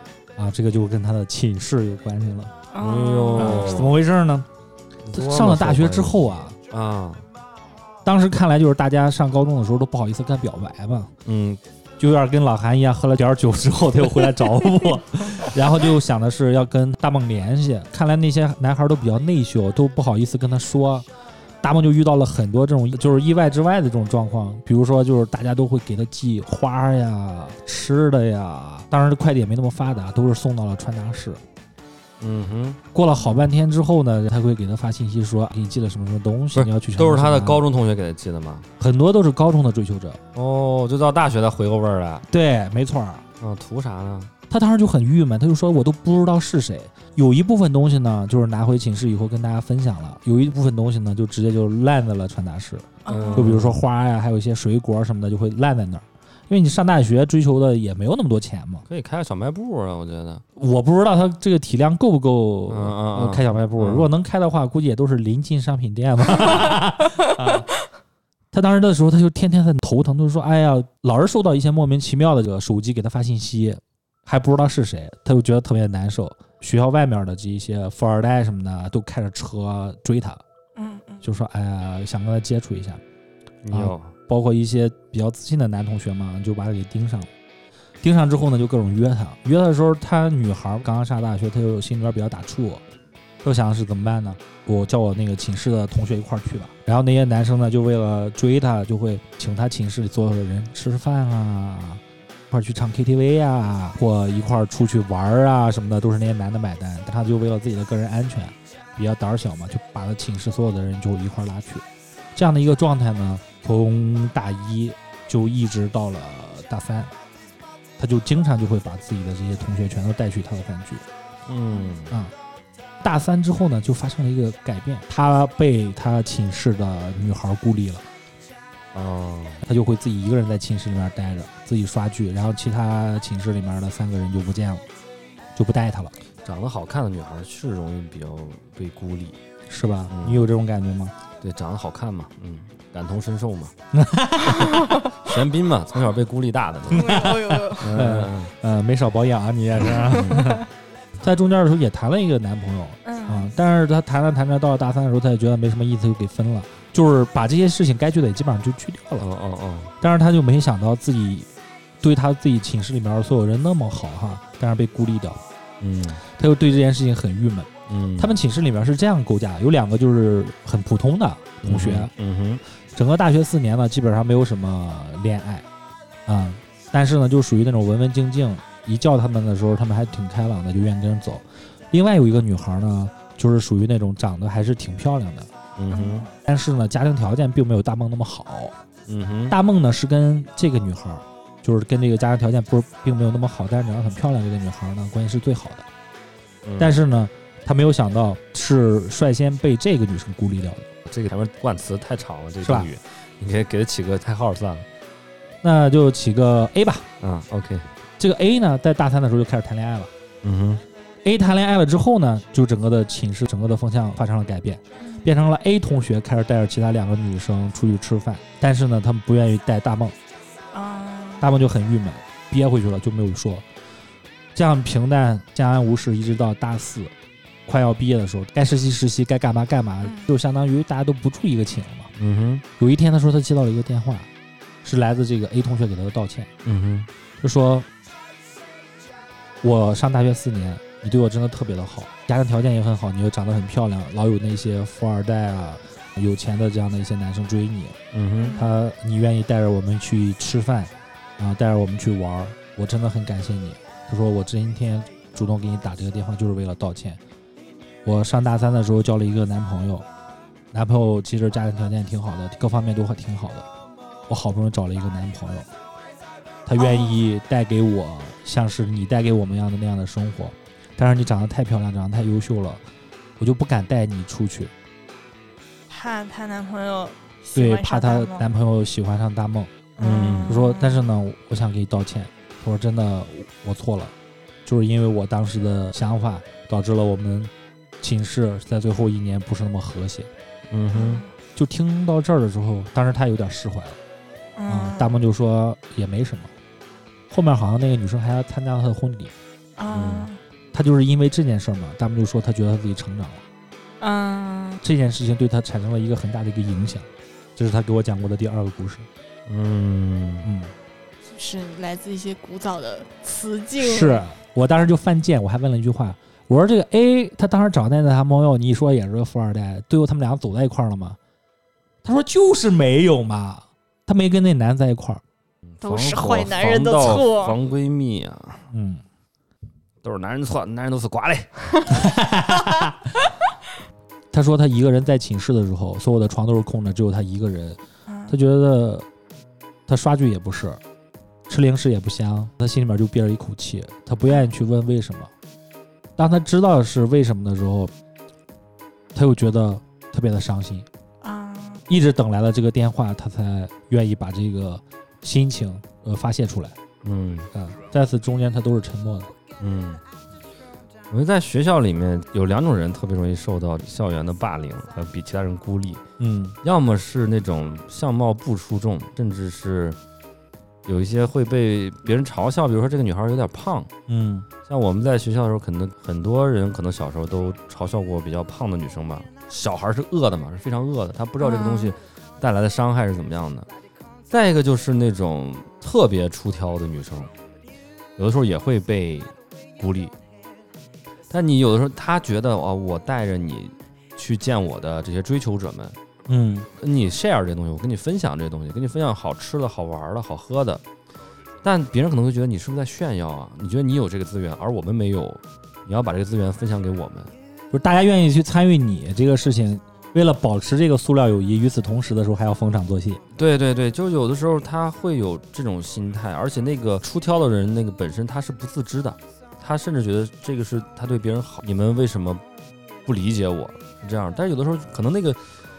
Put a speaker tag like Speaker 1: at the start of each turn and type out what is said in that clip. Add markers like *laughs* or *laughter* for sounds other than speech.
Speaker 1: 啊，这个就跟他的寝室有关系了。
Speaker 2: 哎呦
Speaker 1: 啊
Speaker 2: 哦
Speaker 1: 是怎么回事呢？
Speaker 2: 多么
Speaker 1: 上了大学之后啊，
Speaker 2: 受欢迎啊，
Speaker 1: 当时看来就是大家上高中的时候都不好意思跟他表白嘛，
Speaker 2: 嗯，
Speaker 1: 就有点跟老韩一样，喝了点儿酒之后他又回来找我，
Speaker 2: *laughs*
Speaker 1: 然后就想的是要跟大梦联系。看来那些男孩都比较内秀，都不好意思跟他说。大梦就遇到了很多这种就是意外之外的这种状况，比如说就是大家都会给他寄花呀、吃的呀，当然快递也没那么发达，都是送到了传达室。
Speaker 2: 嗯哼，
Speaker 1: 过了好半天之后呢，他会给他发信息说给你寄了什么什么东
Speaker 2: 不
Speaker 1: 西，
Speaker 2: 是
Speaker 1: 你要去
Speaker 2: 都是他的
Speaker 1: 传达室拿
Speaker 2: 高，中同学给他寄的吗？
Speaker 1: 很多都是高中的追求者。
Speaker 2: 哦，就到大学才回过味儿来。
Speaker 1: 对，没错儿。
Speaker 2: 嗯，图啥呢？
Speaker 1: 他当时就很郁闷，他就说：“我都不知道是谁。”有一部分东西呢，就是拿回寝室以后跟大家分享了；有一部分东西呢，就直接就烂在了传达室。
Speaker 2: 嗯
Speaker 1: 哎就比如说花呀，还有一些水果什么的，就会烂在那儿。因为你上大学追求的也没有那么多钱嘛，
Speaker 2: 可以开个小卖部啊，我觉得。
Speaker 1: 我不知道他这个体量够不够、
Speaker 2: 嗯嗯嗯
Speaker 1: 呃开小卖部。
Speaker 2: 嗯
Speaker 1: 如果能开的话，估计也都是临近商品
Speaker 2: *laughs*
Speaker 1: 店吧。啊他当时的时候，他就天天很头疼，就是说：“哎呀，老是收到一些莫名其妙的这个手机给他发信息，还不知道是谁，他就觉得特别难受。学校外面的这一些富二代什么的，都开着车追他，
Speaker 3: 嗯嗯
Speaker 1: 就说：‘哎呀，想跟他接触一下。’
Speaker 2: 你有，
Speaker 1: 包括一些比较自信的男同学嘛，就把他给盯上了。盯上之后呢，就各种约他。约他的时候，他女孩刚刚上大学，他又心里边比较打怵，又想的是怎么办呢？我叫我那个寝室的同学一块儿去吧。然后那些男生呢，就为了追她，就会请她寝室里所有的人吃吃饭啊，一块儿去唱 KTV 啊，或一块儿出去玩儿啊什么的，都是那些男的买单。但他就为了自己的个人安全，比较胆儿小嘛，就把他寝室所有的人就一块儿拉去。这样的一个状态呢，从大一就一直到了大三，他就经常就会把自己的这些同学全都带去他的饭局。
Speaker 2: 嗯
Speaker 1: 啊、大三之后呢，就发生了一个改变，他被他寝室的女孩孤立了，
Speaker 2: 哦，
Speaker 1: 他就会自己一个人在寝室里面待着，自己刷剧，然后其他寝室里面的三个人就不见了，就不带他了，
Speaker 2: 长得好看的女孩是容易比较被孤立。
Speaker 1: 是吧？
Speaker 2: 嗯
Speaker 1: 你有这种感觉吗？
Speaker 2: 对，长得好看嘛，嗯，感同身受嘛，玄彬嘛，从小被孤立大的，
Speaker 3: 嗯，哎呦哎呦，
Speaker 2: 嗯嗯
Speaker 1: 呃，没少保养啊，你也是啊。 *laughs* 在中间的时候也谈了一个男朋友，啊
Speaker 3: 嗯，
Speaker 1: *laughs* 但是他谈着谈着到了大三的时候，他也觉得没什么意思，就给分了，就是把这些事情该去的也基本上就去掉
Speaker 2: 嗯，
Speaker 1: 了。
Speaker 2: 哦哦哦，
Speaker 1: 但是他就没想到自己对他自己寝室里面所有人那么好哈，但是被孤立掉了，
Speaker 2: 嗯
Speaker 1: 他就对这件事情很郁闷。
Speaker 2: 嗯，
Speaker 1: 他们寝室里面是这样构架，有两个就是很普通的同学，
Speaker 2: 嗯
Speaker 1: 整个大学四年呢，基本上没有什么恋爱，啊、但是呢，就属于那种文文静静，一叫他们的时候，他们还挺开朗的，就愿意跟人走。另外有一个女孩呢，就是属于那种长得还是挺漂亮的，
Speaker 2: 嗯哼，
Speaker 1: 但是呢，家庭条件并没有大梦那么好。
Speaker 2: 嗯哼，
Speaker 1: 大梦呢是跟这个女孩儿，就是跟这个家庭条件不是并没有那么好，但是长得很漂亮这个女孩儿呢，关系是最好的。
Speaker 2: 嗯
Speaker 1: 但是呢，他没有想到是率先被这个女生孤立掉的。
Speaker 2: 这个前面冠词太长了，这
Speaker 1: 是吧
Speaker 2: 个语，你给给它起个代号算了。
Speaker 1: 那就起个 A 吧。
Speaker 2: 啊，OK，
Speaker 1: 这个 A 呢，在大三的时候就开始谈恋爱了。
Speaker 2: 嗯
Speaker 1: A 谈恋爱了之后呢，就整个的寝室整个的风向发生了改变，变成了 A 同学开始带着其他两个女生出去吃饭，但是呢，他们不愿意带大梦，
Speaker 3: 啊，
Speaker 1: 大梦就很郁闷，憋回去了就没有说。这样平淡相安无事，一直到大四，快要毕业的时候，该实习实习，该干嘛干嘛
Speaker 3: 嗯，
Speaker 1: 就相当于大家都不住一个寝了嘛。
Speaker 2: 哼，嗯
Speaker 1: 有一天，他说他接到了一个电话，是来自这个 A 同学给他的道歉。
Speaker 2: 哼，嗯
Speaker 1: 就说我上大学四年，你对我真的特别的好，家庭条件也很好，你又长得很漂亮，老有那些富二代啊、有钱的这样的一些男生追你，
Speaker 2: 哼，嗯哼，
Speaker 1: 他你愿意带着我们去吃饭，然后带着我们去玩儿，我真的很感谢你。他说我今天主动给你打这个电话就是为了道歉。我上大三的时候交了一个男朋友，男朋友其实家庭条件挺好的，各方面都还挺好的。我好不容易找了一个男朋友，他愿意带给我像是你带给我们一样的那样的生活，但是你长得太漂亮，长得太优秀了，我就不敢带你出去。
Speaker 3: 怕她男朋友喜
Speaker 1: 对，
Speaker 3: 欢
Speaker 1: 怕
Speaker 3: 上
Speaker 1: 她
Speaker 3: 大梦
Speaker 1: 男朋友喜欢上大梦。
Speaker 2: 嗯
Speaker 1: 他说：“但是呢，我我想给你道歉。”他说：“真的，我错了，就是因为我当时的想法导致了我们寝室在最后一年不是那么和谐。
Speaker 2: 嗯哼，”
Speaker 1: 就听到这儿的时候，当时他有点释怀了啊、
Speaker 3: 嗯，
Speaker 1: 大梦就说：“也没什么。”后面好像那个女生还要参加他的婚礼，
Speaker 3: 啊
Speaker 1: 他就是因为这件事儿嘛，大梦就说他觉得他自己成长了，
Speaker 3: 嗯
Speaker 1: 这件事情对他产生了一个很大的一个影响。这是他给我讲过的第二个故事。
Speaker 2: 嗯
Speaker 1: 嗯，
Speaker 3: 就是来自一些古早的词境，
Speaker 1: 是我当时就犯贱，我还问了一句话，我说这个 A 他当时找那个男朋友，你说也是个富二代，最后他们俩走在一块儿了吗？他说就是没有嘛，他没跟那男在一块儿。
Speaker 3: 都是
Speaker 2: 防火
Speaker 3: 坏男人的
Speaker 2: 防盗
Speaker 3: 错
Speaker 2: 防闺蜜啊，
Speaker 1: 嗯，
Speaker 2: 都是男人的错，男人都是瓜嘞。
Speaker 1: 他说他一个人在寝室的时候，所有的床都是空的，只有他一个人。
Speaker 3: 嗯
Speaker 1: 他觉得他刷剧也不是，吃零食也不香，他心里面就憋着一口气，他不愿意去问为什么。当他知道是为什么的时候，他又觉得特别的伤心。
Speaker 3: 啊，
Speaker 1: 一直等来了这个电话，他才愿意把这个心情呃发泄出来
Speaker 2: 嗯
Speaker 1: 啊、在此中间，他都是沉默的。
Speaker 2: 嗯，我觉
Speaker 1: 嗯
Speaker 2: 得在学校里面有两种人特别容易受到校园的霸凌，还有比其他人孤立。
Speaker 1: 嗯
Speaker 2: 要么是那种相貌不出众，甚至是有一些会被别人嘲笑，比如说这个女孩有点胖。
Speaker 1: 嗯，
Speaker 2: 像我们在学校的时候，可能很多人可能小时候都嘲笑过比较胖的女生吧。小孩是饿的嘛，是非常饿的，他不知道这个东西带来的伤害是怎么样的。再一个就是那种特别出挑的女生，有的时候也会被孤立。但你有的时候，她觉得啊，我带着你去见我的这些追求者们，
Speaker 1: 嗯
Speaker 2: 跟你 share 这东西，我跟你分享这东西，跟你分享好吃的、好玩的、好喝的，但别人可能会觉得你是不是在炫耀啊？你觉得你有这个资源，而我们没有，你要把这个资源分享给我们。
Speaker 1: 就是大家愿意去参与你这个事情，为了保持这个塑料友谊，与此同时的时候还要逢场作戏。
Speaker 2: 对对对，就有的时候他会有这种心态，而且那个出挑的人，那个本身他是不自知的，他甚至觉得这个是他对别人好，你们为什么不理解我？是这样，但是有的时候可能那个，